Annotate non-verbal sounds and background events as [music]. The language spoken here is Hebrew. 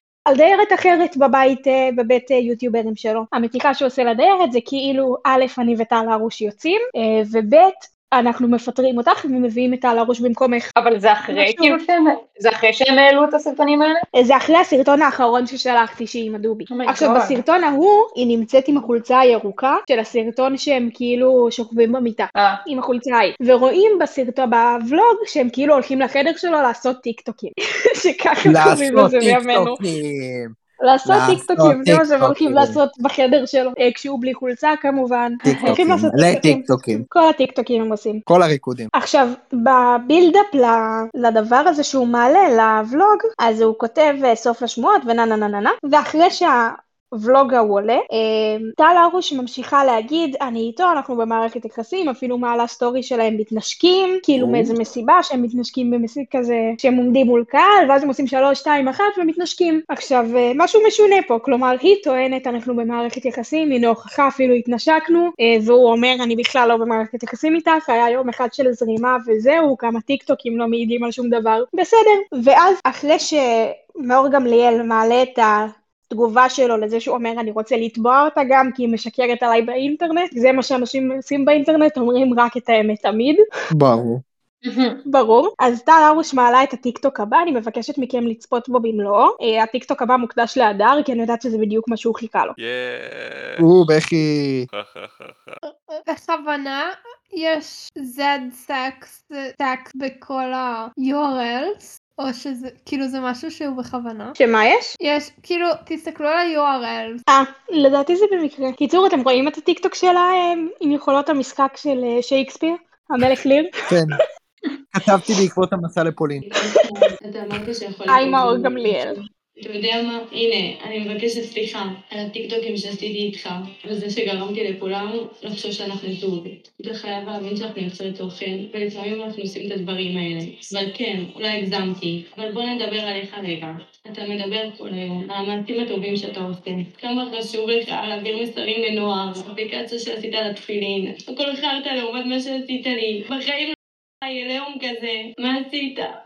על דיירת אחרת בבית, אה, בבית אה, יוטיוברים שלו. המתיחה שהוא עושה לדיירת זה כאילו, א', אני וטל הרוש יוצאים, אה, וב', אנחנו מפטרים אותך ומביאים את טל הרוש במקומך. אבל זה אחרי, משהו. כאילו, שהם, זה אחרי שהם העלו את הסרטונים האלה? אה, זה אחרי הסרטון האחרון ששלחתי שהיא עם הדובי. Oh my עכשיו God. בסרטון ההוא היא נמצאת עם החולצה הירוקה של הסרטון שהם כאילו שוכבים במיטה. אה, עם החולצה ההיא, ורואים בסרטון, בוולוג, שהם כאילו הולכים לחדר שלו לעשות טיקטוקים. [laughs] שככה קוראים לעשות לזה בימינו. טיקטוקים. לעשות לעשות טיקטוקים, זה מה שהם הולכים טיקטוקים. לעשות בחדר שלו. אה, כשהוא בלי חולצה כמובן. טיקטוקים, לעשות מלא טיקטוקים. טיקטוקים. כל הטיקטוקים הם עושים. כל הריקודים. עכשיו, בבילדאפ ל- לדבר הזה שהוא מעלה, לוולוג, אז הוא כותב אה, סוף לשמועות ונה נה נה נה נה, ואחרי שהוולוג ההוא עולה, אה, טל הרוש ממשיכה להגיד, אני איתו, אנחנו במערכת יחסים, אפילו מעלה סטורי שלהם מתנשקים, כאילו מאיזה מסיבה שהם מתנשקים במסיק כזה, שהם עומדים מול קהל, ואז הם עושים שלוש, שתיים, אחת ומתנשקים. עכשיו, אה, משהו משונה פה, כלומר, היא טוענת, אנחנו במערכת יחסים, הנה הוכחה, אפילו התנשקנו, אה, והוא אומר, אני בכלל לא במערכת יחסים איתך, היה יום אחד של זרימה וזהו, כמה טיקטוקים לא מעידים על שום דבר. בסדר. ואז, אחרי שמאור גמליאל מעלה את ה... תגובה שלו לזה שהוא אומר אני רוצה לתבוע אותה גם כי היא משקרת עליי באינטרנט זה מה שאנשים עושים באינטרנט אומרים רק את האמת תמיד ברור. ברור. אז טל הרוש מעלה את הטיקטוק הבא, אני מבקשת מכם לצפות בו במלואו. אה, הטיקטוק הבא מוקדש להדר, כי אני יודעת שזה בדיוק מה שהוא חיכה לו. יאה. או, בכי. בכוונה יש Z sex sex בכל ה-URLs, או שזה, כאילו זה משהו שהוא בכוונה. שמה יש? יש, כאילו, תסתכלו על ה-URLs. אה, לדעתי זה במקרה. קיצור, אתם רואים את הטיקטוק שלה אה, עם יכולות המשחק של אה, שייקספיר? המלך ליר? [laughs] כן. כתבתי בעקבות המסע לפולין. [laughs] אתה אמרת שיכול... היי מאור גמליאל. אתה יודע מה? הנה, אני מבקשת סליחה על הטיקטוקים שעשיתי איתך, וזה שגרמתי לכולנו לחשוב שאנחנו זוג. אתה חייב להבין שאנחנו יוצרי תוכן, ולפעמים אנחנו עושים את הדברים האלה. אבל כן, אולי הגזמתי, אבל בוא נדבר עליך רגע. אתה מדבר כל היום, המעשים הטובים שאתה עושה. כמה חשוב לך להעביר מסרים לנוער, אפליקציה שעשית על התפילין, הכל חרטא לעומת מה שעשית לי. בחיים לא היה לאום כזה, מה עשית?